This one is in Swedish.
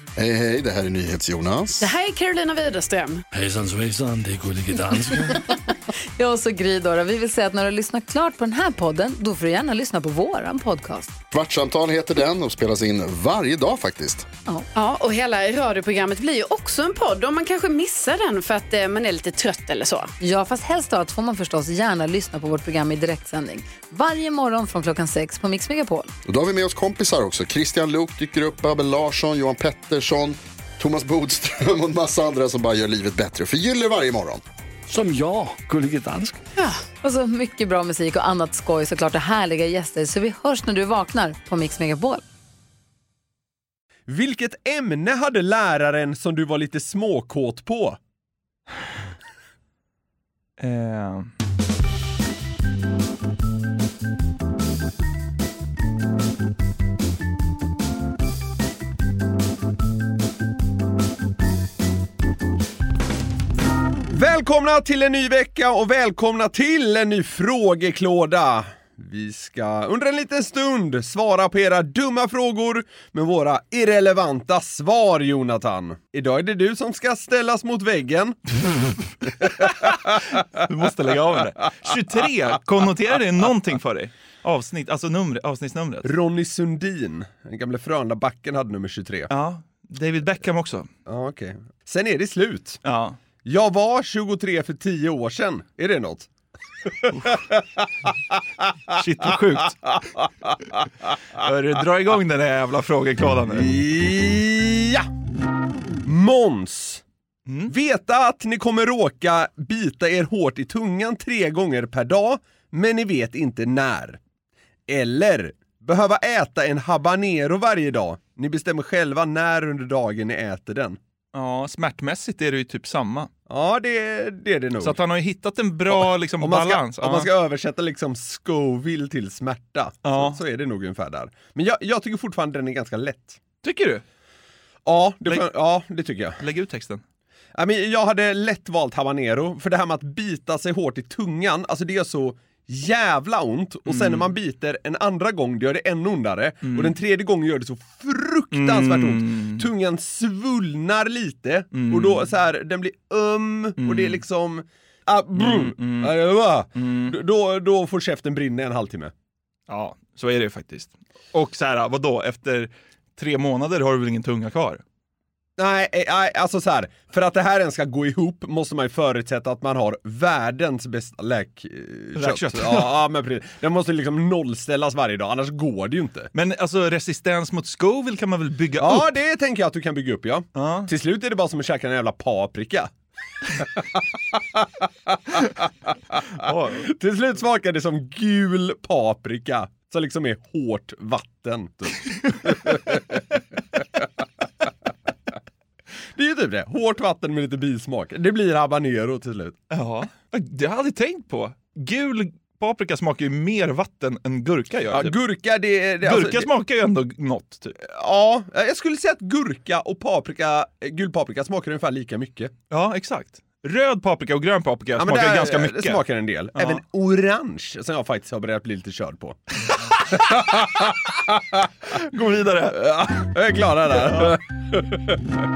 Hej, Eh, hej, det här är NyhetsJonas. Det här är Carolina Widerström. Hejsan svejsan, det är Gullige Dansken. Jag och så Gry Dora. Vi vill säga att när du har lyssnat klart på den här podden, då får du gärna lyssna på våran podcast. Kvartsamtal heter den och spelas in varje dag faktiskt. Ja, och hela radioprogrammet blir ju också en podd och man kanske missar den för att eh, man är lite trött eller så. Ja, fast helst av allt får man förstås gärna lyssna på vårt program i direktsändning. Varje morgon från klockan sex på Mix Megapol. Och då har vi med oss kompisar också. Christian Luuk dyker upp, Abel Larsson, Johan Pettersson, Thomas Bodström och en massa andra som bara gör livet bättre och förgyller varje morgon. Som jag, Gullige Dansken. Och så mycket bra musik och annat skoj såklart och härliga gäster. Så vi hörs när du vaknar på Mix Megapol. Vilket ämne hade läraren som du var lite småkåt på? Eh, Välkomna till en ny vecka och välkomna till en ny frågeklåda! Vi ska under en liten stund svara på era dumma frågor med våra irrelevanta svar, Jonathan. Idag är det du som ska ställas mot väggen. du måste lägga av med det. 23, konnoterar det någonting för dig? Avsnitt, alltså numret, avsnittsnumret? Ronny Sundin, den gamle Frölunda-backen, hade nummer 23. Ja, David Beckham också. Ja, okej. Sen är det slut. Ja. Jag var 23 för 10 år sedan. Är det något? Shit vad sjukt. Hörru, dra igång den här jävla frågeklådan nu. Ja! Måns! Mm. Veta att ni kommer råka bita er hårt i tungan tre gånger per dag, men ni vet inte när. Eller behöva äta en habanero varje dag. Ni bestämmer själva när under dagen ni äter den. Ja, smärtmässigt är det ju typ samma. Ja, det, det är det nog. Så att han har ju hittat en bra liksom, Om man, ska, balans. om man ska översätta liksom Scoville till smärta, Ja. så, så är det nog ungefär där. Men jag, jag tycker fortfarande den är ganska lätt. Tycker du? Ja, det, Lägg- får- ja, det tycker jag. Lägg ut texten. Ja, men jag hade lätt valt habanero, för det här med att bita sig hårt i tungan, alltså det gör så jävla ont och sen när man biter en andra gång det gör det ännu ondare och den tredje gången gör det så fruktansvärt ont. Tungan svullnar lite och då så här, den blir öm och det är liksom ah, brum, Ah, det var. D- Då, då får käften brinna i en halvtimme. Ja, så är det ju faktiskt. Och så här, vadå, efter tre månader har du väl ingen tunga kvar? Nej, eh, nej, alltså så här. för att det här ens ska gå ihop måste man ju förutsätta att man har världens bästa läkkött. Läkkött. Ja, ja, men precis. Den måste liksom nollställas varje dag, annars går det ju inte. Men alltså resistens mot Scoville kan man väl bygga Ja, upp? det tänker jag att du kan bygga upp ja. Ja. Till slut är det bara som att käka en jävla paprika. Ja. Till slut smakar det som gul paprika, som liksom är hårt vatten. Typ. det är ju typ det, hårt vatten med lite bismak. Det blir habanero till slut. ja. Det har jag aldrig tänkt på. Gul paprika smakar ju mer vatten än gurka gör. Ja, typ. gurka det... det Gurka alltså, det- smakar ju ändå något, typ. Ja, eh, jag skulle säga att gurka och paprika, eh, gul paprika smakar ungefär lika mycket. Ja, exakt. Röd paprika och grön paprika Ja, men smakar där, ganska eh, mycket. Det smakar en del. Även orange, som jag faktiskt har börjat bli lite körd på. Gå vidare. Ja, jag är klara där.